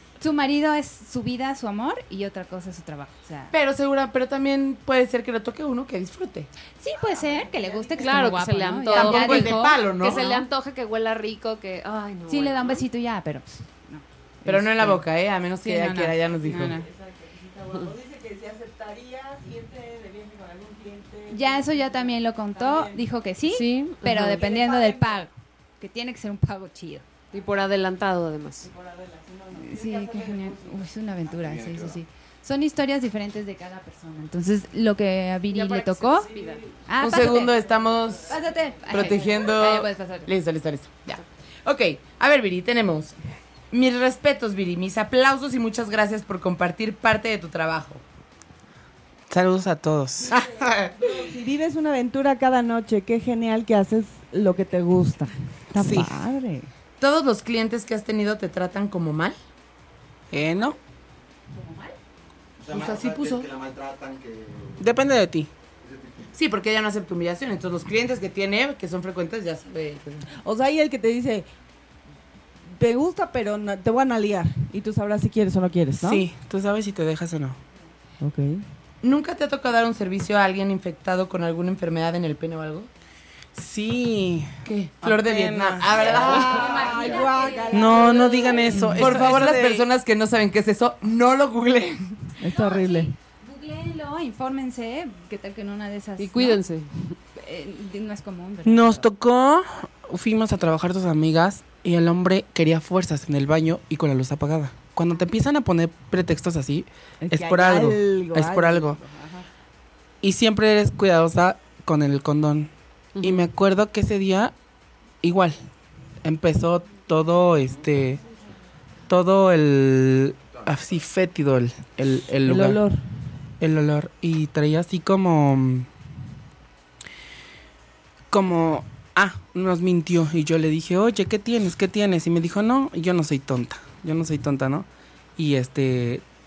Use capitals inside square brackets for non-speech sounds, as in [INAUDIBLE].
su marido es su vida, su amor y otra cosa es su trabajo. O sea, Pero segura, pero también puede ser que le toque uno que disfrute. sí puede ser que le guste, que Claro, esté muy que se le ¿no? antoje. Ya- ya Tampoco es de dijo- palo, ¿no? Que se le antoje, que huela rico, que. Ay, no. Sí, le da un besito ya, pero pues, no. Pero no en la Este, boca, ¿eh? A menos que sí, ella no, no. quiera, ya nos dijo. No, no. Dice que Ya eso ya también lo contó, También. dijo que sí, Sí, pero ajá. dependiendo del pago, que tiene que ser un pago chido. Y por adelantado, además. Sí, qué genial. Uy, es una aventura, sí, sí, sí. Son historias diferentes de cada persona. Entonces, lo que a Viri le tocó. Ah, Un pásate, segundo, estamos Pásate. Protegiendo. ay, ya puedes pasar. Listo, listo, listo. Ya. Ok, a ver, Viri, tenemos. Mis respetos, Viri, mis aplausos y muchas gracias por compartir parte de tu trabajo. Saludos a todos. [LAUGHS] Si vives una aventura cada noche, qué genial que haces lo que te gusta. Está Sí. padre. ¿Todos los clientes que has tenido te tratan como mal? Eh, no. Pues así puso. Que la maltratan, que... Depende de ti. Sí, porque ella no acepta humillación. Entonces, los clientes que tiene, que son frecuentes, ya sabe. O sea, hay el que te dice, te gusta, pero no- te van a liar. Y tú sabrás si quieres o no quieres, ¿no? Sí, tú sabes si te dejas o no. Ok. ¿Nunca te ha tocado dar un servicio a alguien infectado con alguna enfermedad en el pene o algo? Sí. ¿Qué? Flor de. Vietnam. Ah, ¿verdad? No, no digan eso. Por Eso- favor, eso las de- personas que no saben qué es eso, no lo googleen. Está horrible. Googleenlo, infórmense. ¿Qué tal que en una de esas. Y no? cuídense. Eh, no es común, ¿verdad? Nos tocó, fuimos a trabajar tus amigas y el hombre quería fuerzas en el baño y con la luz apagada. Cuando te empiezan a poner pretextos así, es que por algo, es por algo. Y siempre eres cuidadosa con el condón. Y me acuerdo que ese día, igual, empezó todo este, todo el, así fétido el, el, el El lugar. olor. El olor. Y traía así como. Como. Ah, nos mintió. Y yo le dije, oye, ¿qué tienes? ¿Qué tienes? Y me dijo, no, yo no soy tonta. Yo no soy tonta, ¿no? Y este.